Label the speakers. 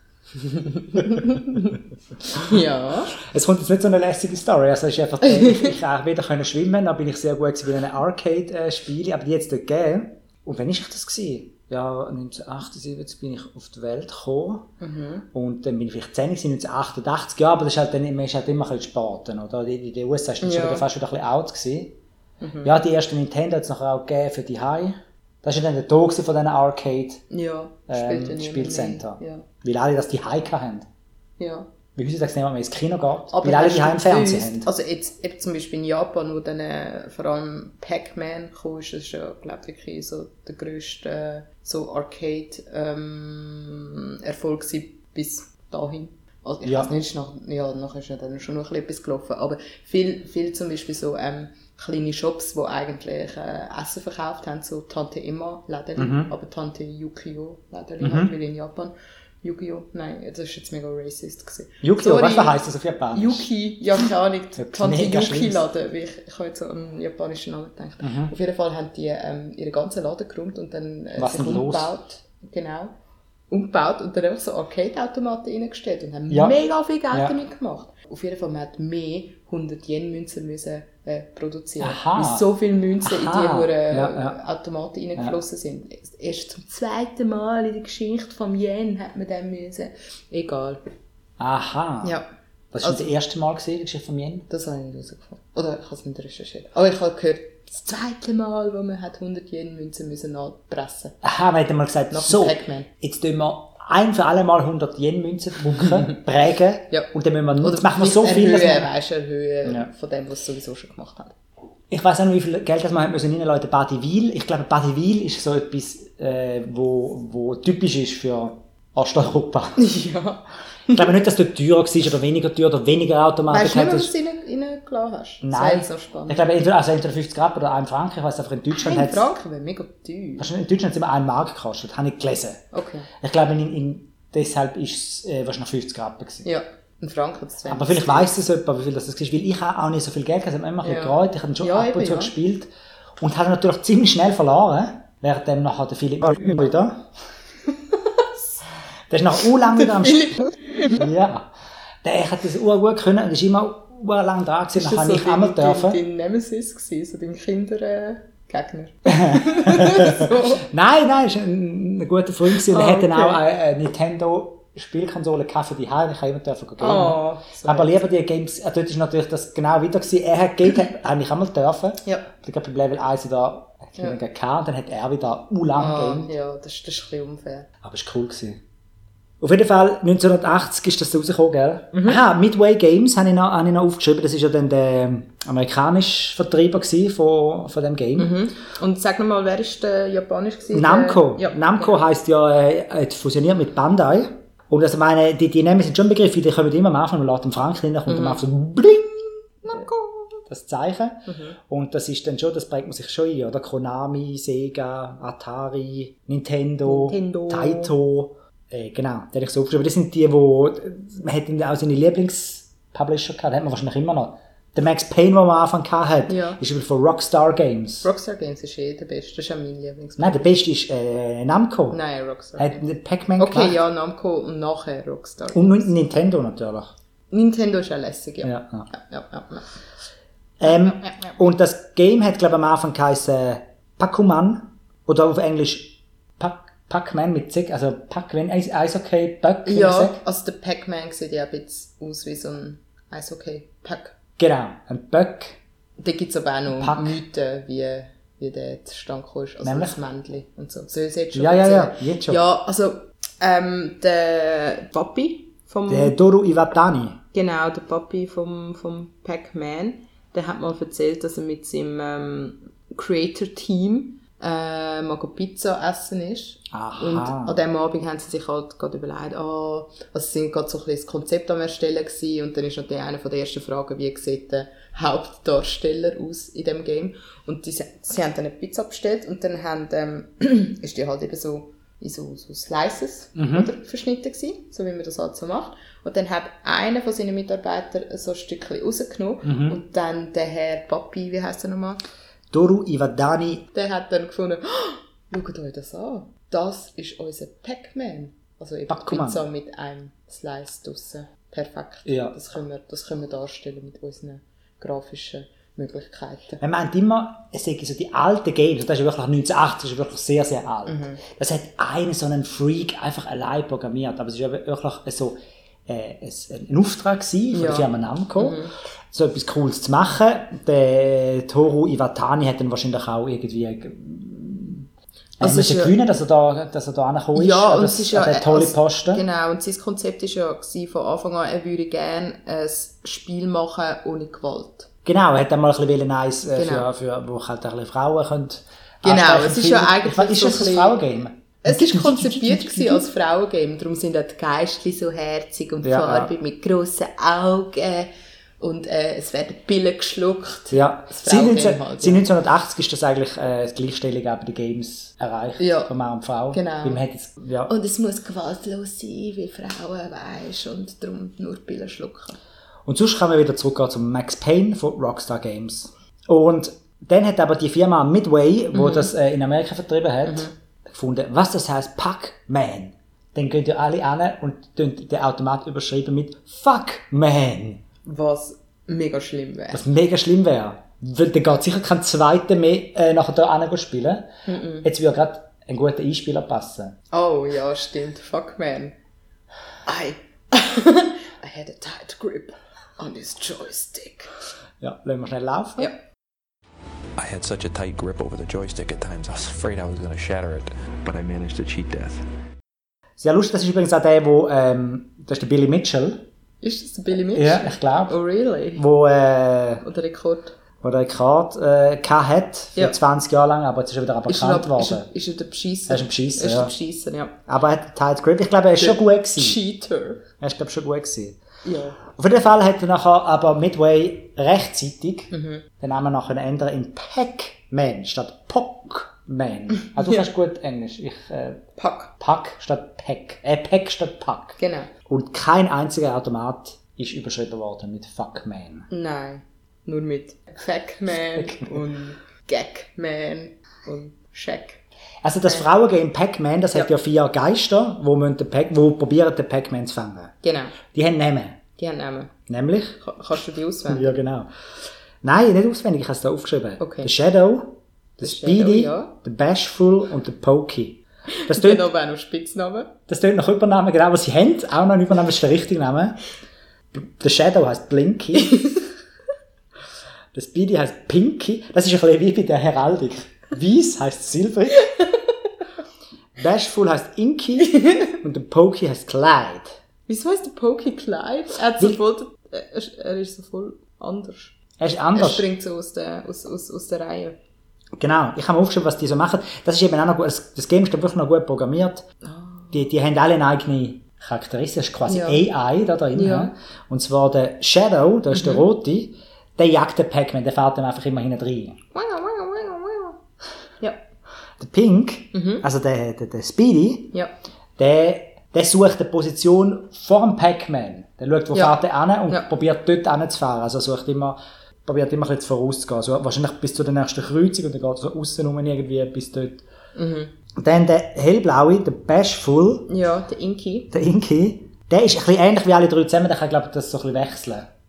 Speaker 1: ja.
Speaker 2: es kommt jetzt nicht so eine lässige Story, also es ist einfach, ich, ich auch weder können schwimmen, noch bin ich sehr gut gewesen bei diesen Arcade-Spielen, aber die jetzt dort gegeben. Und wann ist ich das gewesen? Ja, 1978 bin ich auf die Welt gekommen
Speaker 1: Mhm.
Speaker 2: und dann bin ich vielleicht 10 gewesen, 1988, ja, aber das ist halt dann, man ist halt immer ein bisschen spaten, oder? In den USA ist das
Speaker 1: Ja. Mhm.
Speaker 2: schon wieder fast wieder ein bisschen out gewesen. Ja, die erste Nintendo hat es nachher auch gegeben für die High. Das war dann der Tag gewesen von diesen Arcade.
Speaker 1: Ja. Spielt ja
Speaker 2: ähm,
Speaker 1: niemand
Speaker 2: Spielcenter.
Speaker 1: mehr.
Speaker 2: Weil alle das die Heike haben.
Speaker 1: Ja. ja.
Speaker 2: Weil heutzutage niemand mehr ins Kino geht.
Speaker 1: Aber
Speaker 2: weil alle
Speaker 1: hast
Speaker 2: die
Speaker 1: du
Speaker 2: Heim Fernsehen
Speaker 1: gewusst,
Speaker 2: haben.
Speaker 1: Also jetzt eben zum Beispiel in Japan, wo dann äh, vor allem Pac-Man kam, ist das ja, glaube ich, wirklich so der grösste äh, so Arcade-Erfolg bis dahin. Also ich
Speaker 2: Ja.
Speaker 1: weiß nicht, ist nach, ja, nachher ist ja dann schon noch ein bisschen etwas gelaufen, aber viel, viel zum Beispiel so ähm, kleine Shops, wo eigentlich äh, Essen verkauft haben, so Tante Emma
Speaker 2: Mhm.
Speaker 1: Läden, aber Tante Yukio Läden halt, weil in Japan Yu-Gi-Oh! Nein, das ist jetzt mega racist gewesen.
Speaker 2: Yu-Gi-Oh!
Speaker 1: Sorry.
Speaker 2: Was heisst das auf Japanisch?
Speaker 1: Yuki, ja, keine Ahnung,
Speaker 2: Etwas
Speaker 1: Tante
Speaker 2: mega
Speaker 1: Yuki
Speaker 2: Schlimmes. Mhm.
Speaker 1: Laden, weil ich, ich habe jetzt so an einen japanischen Namen gedacht. Auf jeden Fall haben die ähm, ihren ganzen Laden geräumt und dann äh,
Speaker 2: Was denn los?
Speaker 1: Genau. Umgebaut und dann einfach so Arcade-Automaten reingestellt und haben
Speaker 2: Ja.
Speaker 1: mega viel Geld
Speaker 2: Ja.
Speaker 1: damit gemacht. Auf jeden Fall, man hat mehr 100 Yen-Münzen müssen äh, produzieren.
Speaker 2: Aha.
Speaker 1: Weil so viele Münzen
Speaker 2: Aha.
Speaker 1: in die äh,
Speaker 2: Ja, ja.
Speaker 1: Automaten reingeflossen sind. Erst zum zweiten Mal in der Geschichte vom Yen hat man dann müssen. Egal.
Speaker 2: Aha.
Speaker 1: Ja. also-
Speaker 2: Das war das erste Mal gesehen, die Geschichte von Jen.
Speaker 1: Das habe ich nicht herausgefunden. Oder ich habe es nicht recherchiert. Aber ich habe gehört, das zweite Mal, wo man hat 100 Yen Münzen müssen nachpressen
Speaker 2: Aha, man hat mal gesagt,
Speaker 1: Nach dem
Speaker 2: so,
Speaker 1: Pac-Man.
Speaker 2: jetzt tun wir ein für alle Mal 100 Yen-Münzen drucken, prägen,
Speaker 1: Ja.
Speaker 2: und dann müssen wir, Oder machen wir so viel, dass
Speaker 1: Erhöhen,
Speaker 2: wir,
Speaker 1: weißt du, erhöhen
Speaker 2: Ja.
Speaker 1: von dem, was sie sowieso schon gemacht haben.
Speaker 2: ich weiß auch nicht, wie viel Geld das man hat müssen reinlassen in Badiwil. Ich glaube, Badiwil ist so etwas, äh, wo, wo typisch ist für Osteuropa.
Speaker 1: ja.
Speaker 2: Ich glaube nicht, dass dort teurer war oder weniger teuer oder weniger Automaten
Speaker 1: Weißt du nicht,
Speaker 2: gehabt
Speaker 1: mehr,
Speaker 2: hast.
Speaker 1: was du rein- reingelassen hast? Das wäre
Speaker 2: Nein.
Speaker 1: jetzt noch
Speaker 2: Ich
Speaker 1: spannend.
Speaker 2: glaube, entweder, also entweder 50 Rappen oder 1 Franken. Ich weiß einfach, in Deutschland
Speaker 1: Ein
Speaker 2: hat es...
Speaker 1: Franken wäre mega teuer.
Speaker 2: In Deutschland hat's immer 1 Mark gekostet. Habe ich gelesen.
Speaker 1: Okay.
Speaker 2: Ich glaube, in, in, deshalb ist es äh, wahrscheinlich 50 Rappen gewesen.
Speaker 1: Ja, ein Franken das wäre
Speaker 2: Aber vielleicht weiss das jemand, wie viel das war. Weil ich habe auch nicht so viel Geld hatte. Ich habe immer
Speaker 1: Ja.
Speaker 2: ja. gereut. Ich habe schon
Speaker 1: Ja,
Speaker 2: ab und
Speaker 1: eben,
Speaker 2: zu
Speaker 1: ja.
Speaker 2: gespielt. Und habe natürlich ziemlich schnell verloren. Währenddem nachher der Philipp wieder... der ist nach u lang wieder am Spiel. Ja. Der hat das urgut können und ist immer urlang dran gewesen. Dann
Speaker 1: das
Speaker 2: habe ich
Speaker 1: dein,
Speaker 2: einmal dürfen.
Speaker 1: dein, dein Nemesis gewesen, so dein äh, Kindergegner.
Speaker 2: Nein, nein, ist ein, ein guter Freund gewesen. und er
Speaker 1: Ah,
Speaker 2: hat dann
Speaker 1: okay.
Speaker 2: auch eine, eine Nintendo Spielkonsole gekauft, die habe ich habe immer dürfen gehen.
Speaker 1: Oh, so
Speaker 2: aber lieber die Games, äh, dort ist natürlich das genau wieder gewesen. Er hat gegeben, habe ich einmal dürfen.
Speaker 1: Ja.
Speaker 2: Ich glaube, beim Level 1 da hat
Speaker 1: Ja.
Speaker 2: ja. gehabt, und dann hat er wieder u lang
Speaker 1: Ah,
Speaker 2: gegeben.
Speaker 1: ja, das, ist- das ist ein bisschen unfair.
Speaker 2: Aber es war cool gewesen. Auf jeden Fall, 1980 ist das rausgekommen, gell?
Speaker 1: Mhm.
Speaker 2: Aha, Midway Games habe ich, noch, habe ich noch aufgeschrieben. Das war ja dann der amerikanische Vertreiber gewesen von, von dem
Speaker 1: Mhm.
Speaker 2: Game.
Speaker 1: Und sag nochmal, wer ist der japanisch gewesen?
Speaker 2: Namco.
Speaker 1: Der- Ja.
Speaker 2: Namco heisst ja, äh, äh, fusioniert mit Bandai. Und also meine, die, die Namen sind schon begriffen, die kommen immer am Anfang, man lässt den Frank rein, dann kommt
Speaker 1: Mhm.
Speaker 2: am Anfang so bling,
Speaker 1: Namco.
Speaker 2: das Zeichen.
Speaker 1: Mhm.
Speaker 2: Und das ist dann schon, das prägt man sich schon ein, oder? Konami, Sega, Atari, Nintendo,
Speaker 1: Nintendo.
Speaker 2: Taito. Äh, genau, das habe ich so äh, aufgeschrieben. Das sind die, wo, man hat dann auch seine Lieblings-Publisher gehabt, hat man wahrscheinlich immer noch. Der Max Payne, den man am Anfang hatte,
Speaker 1: Ja.
Speaker 2: ist übrigens von Rockstar Games.
Speaker 1: Rockstar Games ist eh der beste. Das ist auch mein Lieblings.
Speaker 2: Nein, der beste ist äh, Namco.
Speaker 1: Nein, Rockstar
Speaker 2: Hat
Speaker 1: Games.
Speaker 2: den Äh, Pac-Man
Speaker 1: Äh, Okay,
Speaker 2: gemacht.
Speaker 1: ja, Namco und nachher Rockstar.
Speaker 2: Und Nintendo natürlich.
Speaker 1: Nintendo ist auch lässig, ja.
Speaker 2: Ja, ja.
Speaker 1: Ja, ja, ja, ja.
Speaker 2: Ähm, und das Game hat, glaube ich, am Anfang geheißen äh, Pac-Man oder auf Englisch Pac- Pac-Man mit Zick, also Pac-Man, Eis- Eishockey, Pac, wie man
Speaker 1: Ja,
Speaker 2: sagt.
Speaker 1: also der Pac-Man sieht ja ein bisschen aus wie so ein Eishockey-Pac.
Speaker 2: Genau, ein Böck.
Speaker 1: Da gibt's aber auch noch
Speaker 2: Pack.
Speaker 1: Mythen, wie, wie der zustande kam, also
Speaker 2: Nämlich?
Speaker 1: das Männchen und so. Soll ich es jetzt schon
Speaker 2: Ja, ja, ja,
Speaker 1: erzählen?
Speaker 2: jetzt schon.
Speaker 1: Ja, also ähm, der Papi vom...
Speaker 2: Der Doru Iwatani.
Speaker 1: Genau, der Papi vom, vom Pac-Man, der hat mal erzählt, dass er mit seinem ähm, Creator-Team äh, mal go Pizza essen ist.
Speaker 2: Aha.
Speaker 1: Und an dem Abend haben sie sich halt gerade überlegt, ah, also sie sind gerade so ein bisschen das Konzept am Erstellen gewesen und dann ist natürlich eine von der ersten Fragen, wie sieht der Hauptdarsteller aus in dem Game? Und die, se- sie haben dann eine Pizza bestellt und dann haben, ähm, ist die halt eben so in so, so Slices oder, verschnitten gewesen, so wie man das halt so macht. Und dann hat einer von seinen Mitarbeitern so ein Stückchen rausgenommen und dann der Herr Papi, wie heißt er nochmal?
Speaker 2: Doru Iwatani.
Speaker 1: Der hat dann gefunden, oh, schaut euch das an. Das ist unser Pac-Man. Also eben die
Speaker 2: Pac-Man.
Speaker 1: Pizza mit einem Slice draussen. Perfekt.
Speaker 2: Ja.
Speaker 1: Das, können wir, das können wir darstellen mit unseren grafischen Möglichkeiten.
Speaker 2: Man meint immer, es sind so die alten Games, und das ist wirklich 1980, das ist wirklich sehr, sehr alt.
Speaker 1: Mhm.
Speaker 2: Das hat einen so einen Freak einfach allein programmiert, aber es ist eben wirklich so äh, es- ein Auftrag gewesen von
Speaker 1: Ja. Mhm.
Speaker 2: der Firma Namco, so etwas Cooles zu machen. Der Toru Iwatani hat dann wahrscheinlich auch irgendwie äh,
Speaker 1: Also
Speaker 2: also
Speaker 1: es ist
Speaker 2: müssen
Speaker 1: ja-
Speaker 2: gewinnen, dass er da, dass er da angekommen ist,
Speaker 1: Ja,
Speaker 2: an
Speaker 1: und
Speaker 2: das,
Speaker 1: es ist ja...
Speaker 2: an den
Speaker 1: äh,
Speaker 2: tolle
Speaker 1: also-
Speaker 2: Posten.
Speaker 1: Genau, und sein Konzept war ja gewesen, von Anfang an, er würde gerne ein Spiel machen ohne Gewalt.
Speaker 2: Genau, er hat dann mal ein bisschen eins, äh,
Speaker 1: Genau.
Speaker 2: für, für, wo halt ein bisschen Frauen können.
Speaker 1: Genau,
Speaker 2: ansprechen
Speaker 1: es ist ja
Speaker 2: können.
Speaker 1: eigentlich
Speaker 2: Was Ist
Speaker 1: so
Speaker 2: das
Speaker 1: ein
Speaker 2: ein Frauengame?
Speaker 1: Es war konzipiert gewesen als Frauengame, darum sind auch die Geistli so herzig und
Speaker 2: Ja,
Speaker 1: farbig mit grossen Augen und äh, es werden Pillen geschluckt.
Speaker 2: Ja,
Speaker 1: Das
Speaker 2: seit
Speaker 1: Frauengame
Speaker 2: 19,
Speaker 1: halt,
Speaker 2: seit
Speaker 1: ja.
Speaker 2: 1980 ist das eigentlich äh, die Gleichstellung auch bei den Games erreicht,
Speaker 1: Ja.
Speaker 2: von Mann und Frau.
Speaker 1: Genau.
Speaker 2: Weil man hat jetzt, ja.
Speaker 1: Und es muss gewaltlos sein, wie Frauen weisst und darum nur Pillen schlucken.
Speaker 2: Und sonst kann man wieder zurückgehen zum Max Payne von Rockstar Games. Und dann hat aber die Firma Midway, wo
Speaker 1: Mhm.
Speaker 2: das äh, in Amerika vertrieben hat, gefunden, was das heißt Pac-Man. Dann gehen ja alle an und tun den Automat überschreiben mit Fuck-Man.
Speaker 1: Was mega schlimm wäre.
Speaker 2: Was mega schlimm wäre. Weil dann geht sicher kein zweiter mehr äh, nachher da an spielen.
Speaker 1: Mhm.
Speaker 2: Jetzt würde gerade ein guter Einspieler passen.
Speaker 1: Oh ja, stimmt. Fuck man. I, I had a tight grip on his joystick.
Speaker 2: Ja, lassen wir schnell laufen.
Speaker 1: Ja.
Speaker 3: I had such a tight grip over the joystick at times, I was afraid I was going to shatter it. But I managed to cheat death.
Speaker 2: Sehr lustig, das ist übrigens auch der, wo, ähm, das ist der Billy Mitchell.
Speaker 1: Ist das der Billy Mitchell?
Speaker 2: Ja, ich glaube.
Speaker 1: Oh really?
Speaker 2: Wo, äh,
Speaker 1: Oder Rekord?
Speaker 2: wo der Rekord äh, gehabt hat, für
Speaker 1: Ja.
Speaker 2: 20 Jahre lang, aber jetzt ist er wieder
Speaker 1: Ist er,
Speaker 2: bekannt
Speaker 1: ab, ist,
Speaker 2: worden.
Speaker 1: er, ist er der Bescheisser?
Speaker 2: Er ist ein Bescheisser,
Speaker 1: Er
Speaker 2: ja.
Speaker 1: ist
Speaker 2: Mhm.
Speaker 1: der Bescheisser, ja.
Speaker 2: Aber er hat Tight Grip, ich glaube, er ist schon gut gewesen.
Speaker 1: Cheater.
Speaker 2: Er ist, glaube schon gut gewesen.
Speaker 1: Ja.
Speaker 2: Auf jeden Fall hat er nachher aber Midway rechtzeitig
Speaker 1: Mhm.
Speaker 2: den Namen nachher ändern in Pac-Man statt Poc-Man. Also du kannst gut Englisch. Ich, äh,
Speaker 1: Pack.
Speaker 2: Pack statt Pack. Äh, Pack statt Pack.
Speaker 1: Genau.
Speaker 2: Und kein einziger Automat ist überschritten worden mit Fuckman.
Speaker 1: Nein. Nur mit Fackman und Gagman und Shack.
Speaker 2: Also das Frauengame Pac-Man, das hat ja vier Geister, wo, müssen den Pac wo probieren, den Pac-Man zu fangen.
Speaker 1: Genau.
Speaker 2: Die haben Namen.
Speaker 1: Die haben Namen.
Speaker 2: Nämlich?
Speaker 1: Ka kannst du die auswählen?
Speaker 2: Ja, genau. Nein, nicht auswendig, ich habe es da aufgeschrieben.
Speaker 1: Okay.
Speaker 2: Der Shadow, der
Speaker 1: Shadow,
Speaker 2: Speedy,
Speaker 1: ja. Genau,
Speaker 2: der Bashful und der Pokey. Das
Speaker 1: Die haben
Speaker 2: tönt,
Speaker 1: aber auch noch Spitznamen.
Speaker 2: das tönt nach Übernahmen, genau, was sie haben. Auch noch ein Übernahme ist der richtige Name. Der Shadow heißt Blinky. der Speedy heißt Pinky. Das ist ein bisschen wie bei der Heraldik. Weiß heißt silbrig. Bashful heißt Inky. Und der Pokey heißt Clyde.
Speaker 1: Wieso heißt der Pokey Clyde? Er, hat so
Speaker 2: Weil-
Speaker 1: voll, er, ist- er ist so voll anders.
Speaker 2: Er ist
Speaker 1: Er
Speaker 2: anders.
Speaker 1: springt so aus der, aus, aus, aus der Reihe.
Speaker 2: Genau, ich habe mir aufgeschrieben, was die so machen. Das ist eben auch noch gut, das das Game ist glaub ich, wirklich noch gut programmiert.
Speaker 1: Ah.
Speaker 2: Die, die haben alle eine eigene Charakteristik, das ist quasi
Speaker 1: Ja.
Speaker 2: AI da drin.
Speaker 1: Ja. Mhm.
Speaker 2: Ja. Und zwar der Shadow, das ist der Rote, der jagt den Pac-Man, der fährt dann einfach immer hinten rein.
Speaker 1: Wow, wow, wow, wow. Ja,
Speaker 2: Der Pink,
Speaker 1: Mhm.
Speaker 2: also der, der, der Speedy,
Speaker 1: ja.
Speaker 2: der, der sucht eine Position vor dem Pac-Man. Der schaut, wo
Speaker 1: Ja.
Speaker 2: fährt er an und
Speaker 1: Ja.
Speaker 2: probiert dort anzufahren. Also er sucht immer probiert immer ein bisschen zu vorauszugehen. Also wahrscheinlich bis zur nächsten Kreuzung und dann geht es so aussen rum irgendwie bis dort.
Speaker 1: Mhm.
Speaker 2: Dann der hellblaue, der Bashful,
Speaker 1: Ja, der Inki.
Speaker 2: der Inki, der ist ein bisschen ähnlich wie alle drei zusammen, der kann glaube ich das so ein bisschen wechseln.